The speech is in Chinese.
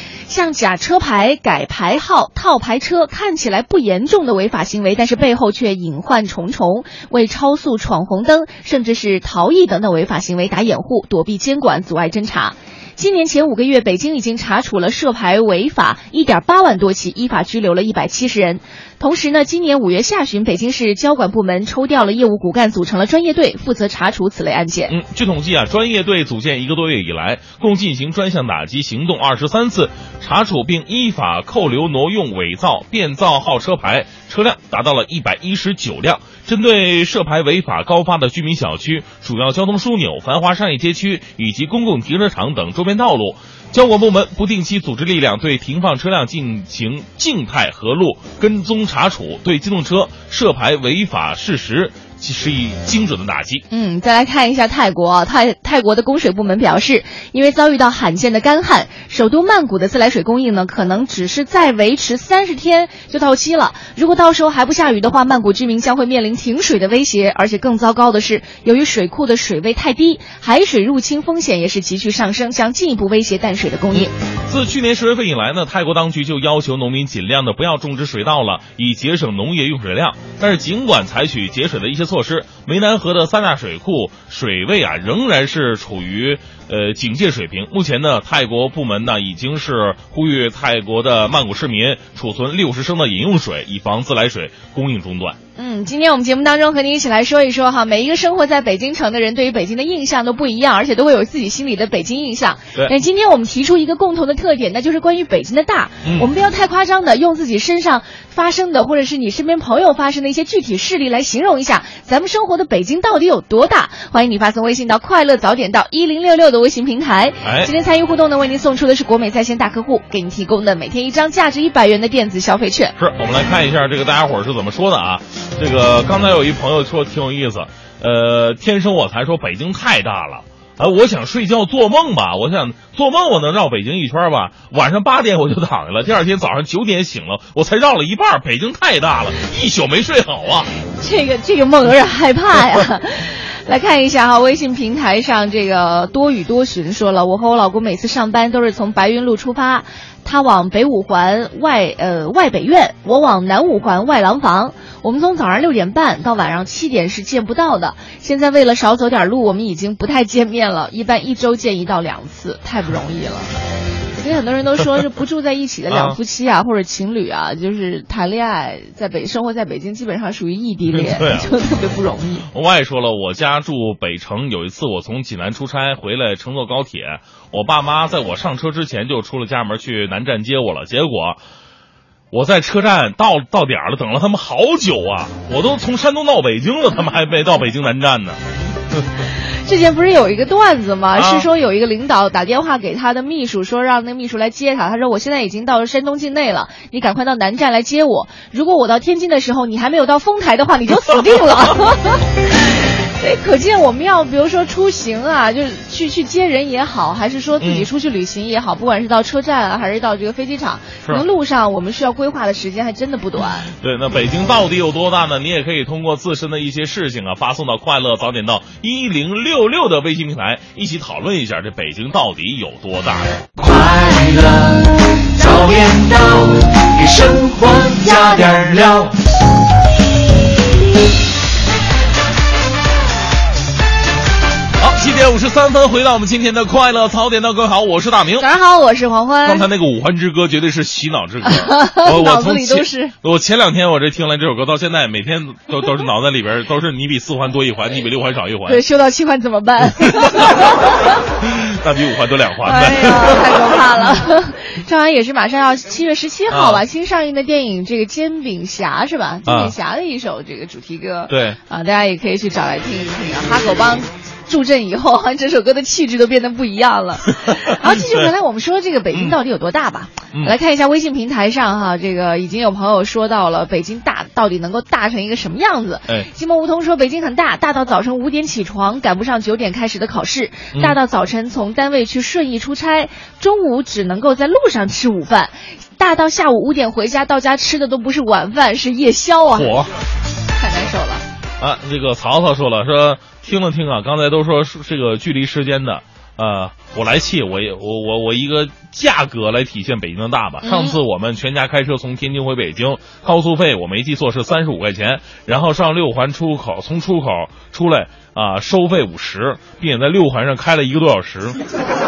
像假车牌、改牌号、套牌车，看起来不严重的违法行为，但是背后却隐患重重，为超速、闯红灯，甚至是逃逸等等违法行为打掩护，躲避监管，阻碍侦查。今年前五个月，北京已经查处了涉牌违法一点八万多起，依法拘留了一百七十人。同时呢，今年五月下旬，北京市交管部门抽调了业务骨干，组成了专业队，负责查处此类案件。嗯，据统计啊，专业队组建一个多月以来，共进行专项打击行动二十三次，查处并依法扣留挪用、伪造、变造号车牌车辆达到了一百一十九辆。针对涉牌违法高发的居民小区、主要交通枢纽、繁华商业街区以及公共停车场等周边道路，交管部门不定期组织力量对停放车辆进行静态核路、跟踪查处，对机动车涉牌违法事实施以精准的打击。嗯，再来看一下泰国啊，泰泰国的供水部门表示，因为遭遇到罕见的干旱，首都曼谷的自来水供应呢，可能只是再维持三十天就到期了。如果到时候还不下雨的话，曼谷居民将会面临停水的威胁。而且更糟糕的是，由于水库的水位太低，海水入侵风险也是急剧上升，将进一步威胁淡水的供应。自去年十月份以来呢，泰国当局就要求农民尽量的不要种植水稻了，以节省农业用水量。但是尽管采取节水的一些措措施，湄南河的三大水库水位啊仍然是处于呃警戒水平。目前呢，泰国部门呢已经是呼吁泰国的曼谷市民储存六十升的饮用水，以防自来水供应中断。嗯，今天我们节目当中和您一起来说一说哈，每一个生活在北京城的人对于北京的印象都不一样，而且都会有自己心里的北京印象。对那今天我们提出一个共同的特点，那就是关于北京的大。嗯我们不要太夸张的用自己身上发生的，或者是你身边朋友发生的一些具体事例来形容一下咱们生活的北京到底有多大。欢迎你发送微信到快乐早点到一零六六的微信平台。哎今天参与互动呢，为您送出的是国美在线大客户给您提供的每天一张价值一百元的电子消费券。是我们来看一下这个大家伙儿是怎么说的啊？这个刚才有一朋友说挺有意思，呃，天生我才说北京太大了。啊，我想睡觉做梦吧，我想做梦，我能绕北京一圈吧。晚上八点我就躺下了，第二天早上九点醒了，我才绕了一半。北京太大了，一宿没睡好啊。这个这个梦有点害怕呀。来看一下哈，微信平台上这个多雨多寻说了，我和我老公每次上班都是从白云路出发。他往北五环外呃外北苑，我往南五环外廊坊。我们从早上六点半到晚上七点是见不到的。现在为了少走点路，我们已经不太见面了，一般一周见一到两次，太不容易了。所以很多人都说是不住在一起的两夫妻啊，或者情侣啊，就是谈恋爱在北生活在北京，基本上属于异地恋，就特别不容易。我也说了，我家住北城，有一次我从济南出差回来，乘坐高铁，我爸妈在我上车之前就出了家门去南站接我了，结果我在车站到到点了，等了他们好久啊，我都从山东到北京了，他们还没到北京南站呢。之前不是有一个段子吗？是说有一个领导打电话给他的秘书，说让那秘书来接他。他说我现在已经到了山东境内了，你赶快到南站来接我。如果我到天津的时候你还没有到丰台的话，你就死定了。对，可见我们要比如说出行啊，就是去去接人也好，还是说自己出去旅行也好，不管是到车站啊，还是到这个飞机场，可能路上我们需要规划的时间还真的不短。对，那北京到底有多大呢？你也可以通过自身的一些事情啊，发送到快乐早点到一零六六的微信平台，一起讨论一下这北京到底有多大。快乐早点到，给生活加点料。点五十三分，回到我们今天的快乐槽点的各位好，我是大明。早上好，我是黄欢。刚才那个五环之歌绝对是洗脑之歌，我脑子里都是。我前两天我这听了这首歌，到现在每天都都是脑袋里边 都是你比四环多一环，你比六环少一环。对，修到七环怎么办？那比五环多两环。哎呀，太可怕了！这好像也是马上要七月十七号吧，新上映的电影这个《煎饼侠》是吧？煎饼侠的一首这个主题歌。对啊，大家也可以去找来听一听啊，哈狗帮。助阵以后，好 像这首歌的气质都变得不一样了。好，继续回来，我们说这个北京到底有多大吧？来看一下微信平台上哈，这个已经有朋友说到了北京大到底能够大成一个什么样子？哎，寂寞梧桐说北京很大，大到早晨五点起床赶不上九点开始的考试，大到早晨从单位去顺义出差，中午只能够在路上吃午饭，大到下午五点回家到家吃的都不是晚饭是夜宵啊！火，太难受了。啊，这个曹操说了说。听了听啊，刚才都说这个距离时间的，呃，我来气，我也我我我一个价格来体现北京的大吧。上次我们全家开车从天津回北京，高速费我没记错是三十五块钱，然后上六环出口，从出口出来啊收费五十，并且在六环上开了一个多小时。